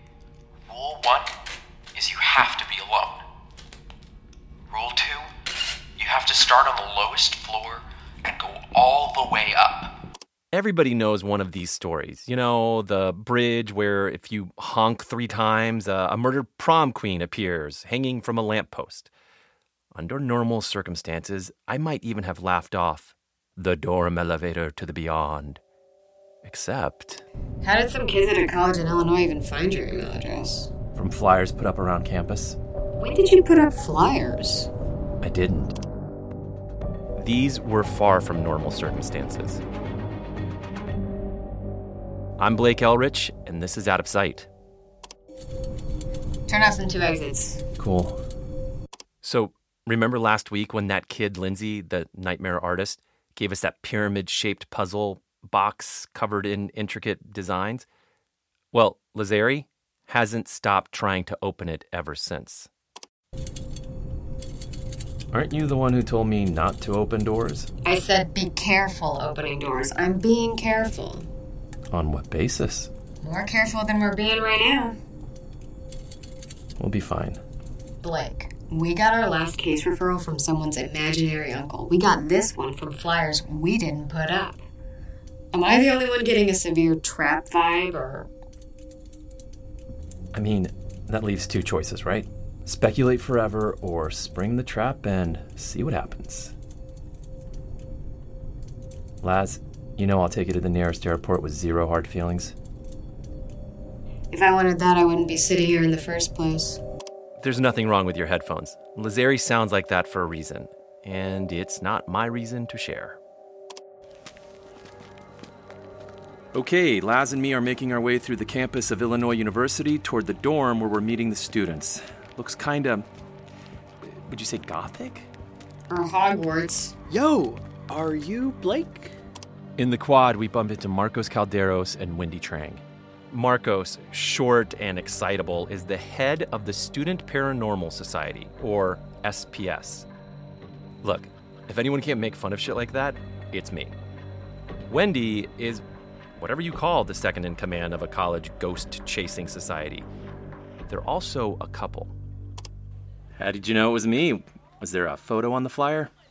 Rule one is you have to be alone. Rule two, you have to start on the lowest floor and go all the way up. Everybody knows one of these stories. You know, the bridge where if you honk three times, uh, a murdered prom queen appears hanging from a lamppost. Under normal circumstances, I might even have laughed off the dorm elevator to the beyond. Except How did some kids at a college in Illinois even find your email address? from flyers put up around campus, When did you put up flyers? I didn't. These were far from normal circumstances. I'm Blake Elrich, and this is Out of Sight. Turn off the two exits. Cool. So, remember last week when that kid, Lindsay, the nightmare artist, gave us that pyramid shaped puzzle box covered in intricate designs? Well, Lazari hasn't stopped trying to open it ever since. Aren't you the one who told me not to open doors? I said be careful opening doors. I'm being careful. On what basis? More careful than we're being right now. We'll be fine. Blake, we got our last case referral from someone's imaginary uncle. We got this one from flyers we didn't put up. Am I the only one getting a severe trap vibe, or I mean, that leaves two choices, right? Speculate forever or spring the trap and see what happens. Laz, you know I'll take you to the nearest airport with zero hard feelings. if I wanted that, I wouldn't be sitting here in the first place. There's nothing wrong with your headphones. Lazari sounds like that for a reason, and it's not my reason to share. Okay, Laz and me are making our way through the campus of Illinois University toward the dorm where we're meeting the students. Looks kinda. Would you say gothic? Or Hogwarts. Yo, are you Blake? In the quad, we bump into Marcos Calderos and Wendy Trang. Marcos, short and excitable, is the head of the Student Paranormal Society, or SPS. Look, if anyone can't make fun of shit like that, it's me. Wendy is whatever you call the second in command of a college ghost chasing society. They're also a couple. How did you know it was me? Was there a photo on the flyer?